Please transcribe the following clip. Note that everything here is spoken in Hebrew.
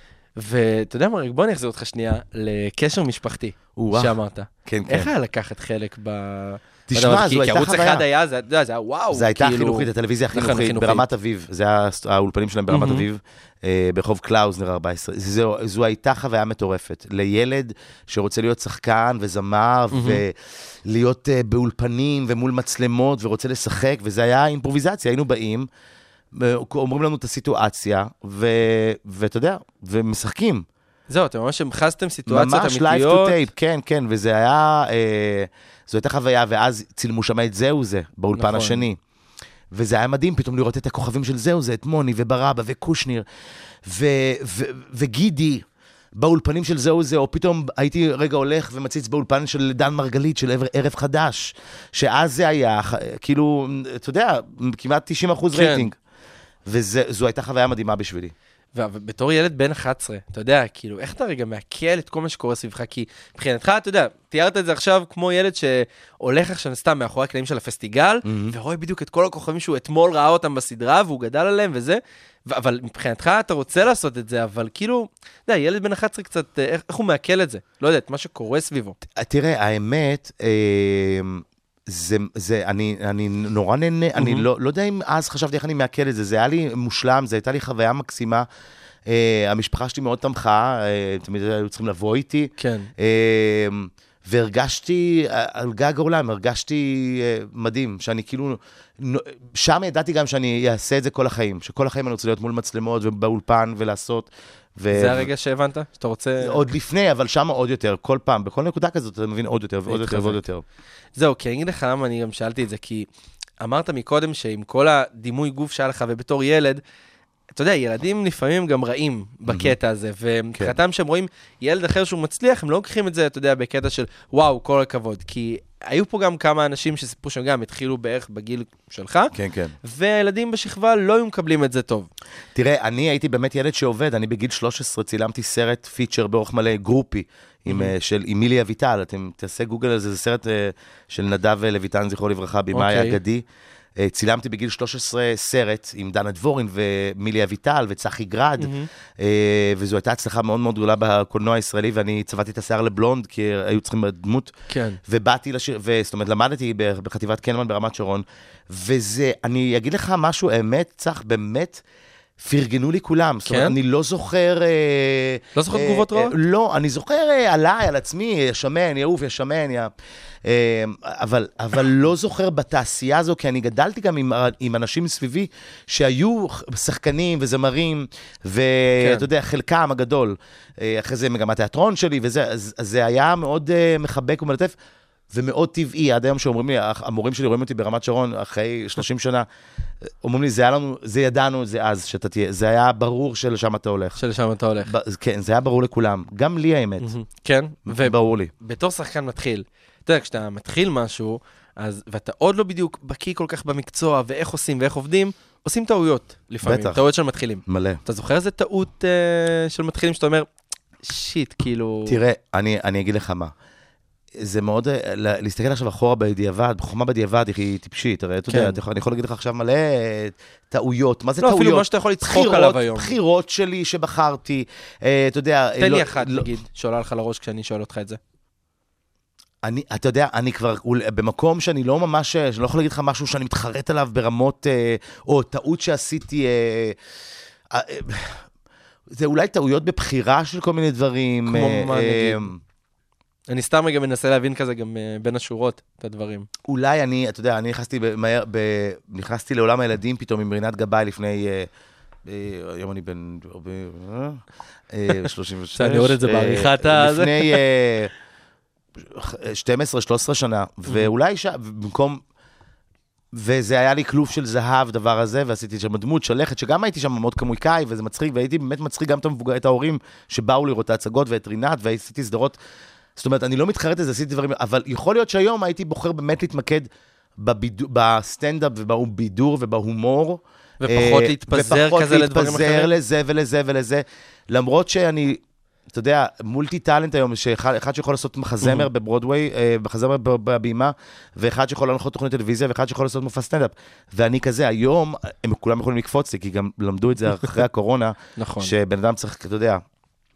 ואתה יודע מה, בוא אני אחזיר אותך שנייה לקשר משפחתי. שאמרת. כן, איך כן. היה לקחת חלק ב... תשמע? זו כי- כי הייתה ערוץ חוויה. אחד היה, זה זה היה וואו. זו הייתה כאילו- חינוכית, הטלוויזיה נכון, החינוכית חינוכית. ברמת אביב, זה היה האולפנים שלהם ברמת. אביב, אה, ברחוב קלאוזנר 14. זו, הייתה חוויה מטורפת. לילד שרוצה להיות שחקן וזמר, ולהיות אה, באולפנים ומול מצלמות, ורוצה לשחק, וזה היה אימפרוביזציה, היינו באים, אומרים לנו את הסיטואציה, ו, ואתה יודע, ומשחקים. זהו, אתם ממש המחזתם סיטואציות ממש live אמיתיות. to tape, כן, כן, וזה היה, אה, זו הייתה חוויה, ואז צילמו שם את זהו זה, באולפן נכון. השני. וזה היה מדהים פתאום לראות את הכוכבים של זהו זה, את מוני וברבא וקושניר ו- ו- וגידי באולפנים של זהו זה, או פתאום הייתי רגע הולך ומציץ באולפן של דן מרגלית, של ערב, חדש, שאז זה היה, כאילו, אתה יודע, כמעט 90 אחוז כן. רייטינג. וזו הייתה חוויה מדהימה בשבילי. ובתור ילד בן 11, אתה יודע, כאילו, איך אתה רגע מעכל את כל מה שקורה סביבך? כי מבחינתך, אתה יודע, תיארת את זה עכשיו כמו ילד שהולך עכשיו סתם מאחורי הקלעים של הפסטיגל, ורואה בדיוק את כל הכוכבים שהוא אתמול ראה אותם בסדרה, והוא גדל עליהם וזה, ו- אבל מבחינתך אתה רוצה לעשות את זה, אבל כאילו, אתה יודע, ילד בן 11 קצת, אה, איך, איך הוא מעכל את זה? לא יודע, את מה שקורה סביבו. תראה, האמת, אה, זה, זה, אני, אני נורא נהנה, אני מהמם. לא, לא יודע אם אז חשבתי איך אני מעכל את זה, זה היה לי מושלם, זו הייתה לי חוויה מקסימה. אה, המשפחה שלי מאוד תמכה, אה, תמיד היו צריכים לבוא איתי. כן. אה, והרגשתי על גג העולם, הרגשתי אה, מדהים, שאני כאילו, שם ידעתי גם שאני אעשה את זה כל החיים, שכל החיים אני רוצה להיות מול מצלמות ובאולפן ולעשות, ו- זה הרגע שהבנת? שאתה רוצה... עוד לפני, אבל שם עוד יותר, כל פעם, בכל נקודה כזאת אתה מבין עוד יותר ועוד יותר. ועוד יותר. זהו, כי אני אגיד לך למה אני גם שאלתי את זה, כי אמרת מקודם שעם כל הדימוי גוף שהיה לך ובתור ילד, אתה יודע, ילדים לפעמים גם רעים בקטע הזה, ומבחינתם שהם רואים ילד אחר שהוא מצליח, הם לא לוקחים את זה, אתה יודע, בקטע של וואו, כל הכבוד. כי היו פה גם כמה אנשים שסיפרו שהם גם התחילו בערך בגיל שלך, כן, כן. והילדים בשכבה לא היו מקבלים את זה טוב. תראה, אני הייתי באמת ילד שעובד, אני בגיל 13 צילמתי סרט פיצ'ר באורך מלא, גרופי, עם, אה, של אימילי אביטל, אתם תעשה גוגל על זה, זה סרט אה, של נדב אה, לויטן, זכרו לברכה, במאי אוקיי. אגדי. אה, צילמתי בגיל 13 סרט עם דנה דבורין ומילי אביטל וצחי גרד, אה, וזו הייתה הצלחה מאוד מאוד גדולה בקולנוע הישראלי, ואני צבעתי את השיער לבלונד, כי היו צריכים דמות כן. ובאתי לשיר, וזאת אומרת, למדתי בחטיבת קלמן ברמת שרון, וזה, אני אגיד לך משהו, אמת, צח, באמת, פרגנו לי כולם. זאת אומרת, כן? אני לא זוכר... אה, לא זוכר אה, תגובות אה, רעות? לא, אני זוכר אה, עליי, על עצמי, ישמן, יעוף, ישמן, יא... אה, אבל, אבל לא זוכר בתעשייה הזו, כי אני גדלתי גם עם, עם אנשים מסביבי שהיו שחקנים וזמרים, ואתה כן. יודע, חלקם הגדול, אחרי זה מגמת תיאטרון שלי, וזה אז, אז זה היה מאוד אה, מחבק ומלטף. ומאוד טבעי, עד היום שאומרים לי, המורים שלי רואים אותי ברמת שרון אחרי 30 שנה, אומרים לי, זה היה לנו, זה ידענו, זה אז, שאתה תהיה, זה היה ברור שלשם אתה הולך. שלשם אתה הולך. ב- כן, זה היה ברור לכולם, גם לי האמת. כן, ברור לי. בתור שחקן מתחיל, אתה יודע, כשאתה מתחיל משהו, אז, ואתה עוד לא בדיוק בקיא כל כך במקצוע, ואיך עושים ואיך עובדים, עושים טעויות לפעמים, בטח. טעויות של מתחילים. מלא. אתה זוכר איזה טעות אה, של מתחילים שאתה אומר, שיט, כאילו... תראה, אני, אני אגיד לך מה. זה מאוד, אה, לה- להסתכל עכשיו אחורה בדיעבד, חוכמה בדיעבד היא טיפשית, הרי אתה כן. יודע, אני יכול להגיד לך עכשיו מלא אה, טעויות, מה זה לא, טעויות? אפילו מה שאתה יכול לצחוק בחירות- עליו היום. בחירות שלי שבחרתי, אה, אתה יודע... תן לא- לי אחת, לא- נגיד, שעולה לך לראש כשאני שואל אותך את זה. אני, אתה יודע, אני כבר במקום שאני לא ממש, שאני לא יכול להגיד לך משהו שאני מתחרט עליו ברמות, אה, או טעות שעשיתי, אה, אה, אה, זה אולי טעויות בבחירה של כל מיני דברים. כמו אה, מה, אה, נגיד? אני סתם רגע מנסה להבין כזה גם אה, בין השורות את הדברים. אולי אני, אתה יודע, אני נכנסתי, מהר, ב, נכנסתי לעולם הילדים פתאום עם רינת גבאי לפני, אה, אה, היום אני בן אה, אה, 36. שאני רואה את זה בעריכת ה-. לפני אה, 12-13 שנה, ואולי ש... במקום... וזה היה לי כלוב של זהב, דבר הזה, ועשיתי שם דמות שלכת, שגם הייתי שם מאוד קומיקאי, וזה מצחיק, והייתי באמת מצחיק גם את ההורים שבאו לראות את ההצגות, ואת רינת, ועשיתי סדרות. זאת אומרת, אני לא מתחרט על זה, עשיתי דברים, אבל יכול להיות שהיום הייתי בוחר באמת להתמקד בסטנדאפ ובבידור ובהומור. ופחות אה, להתפזר ופחות כזה לדברים להתפזר אחרים? לזה ולזה ולזה. למרות שאני, אתה יודע, מולטי טאלנט היום, שאחד אחד שיכול לעשות מחזמר בברודוויי, אה, מחזמר בבימה, ואחד שיכול להנחות תוכנית טלוויזיה, ואחד שיכול לעשות מופע סטנדאפ. ואני כזה, היום, הם כולם יכולים לקפוץ לי, כי גם למדו את זה אחרי הקורונה, נכון. שבן אדם צריך, אתה יודע,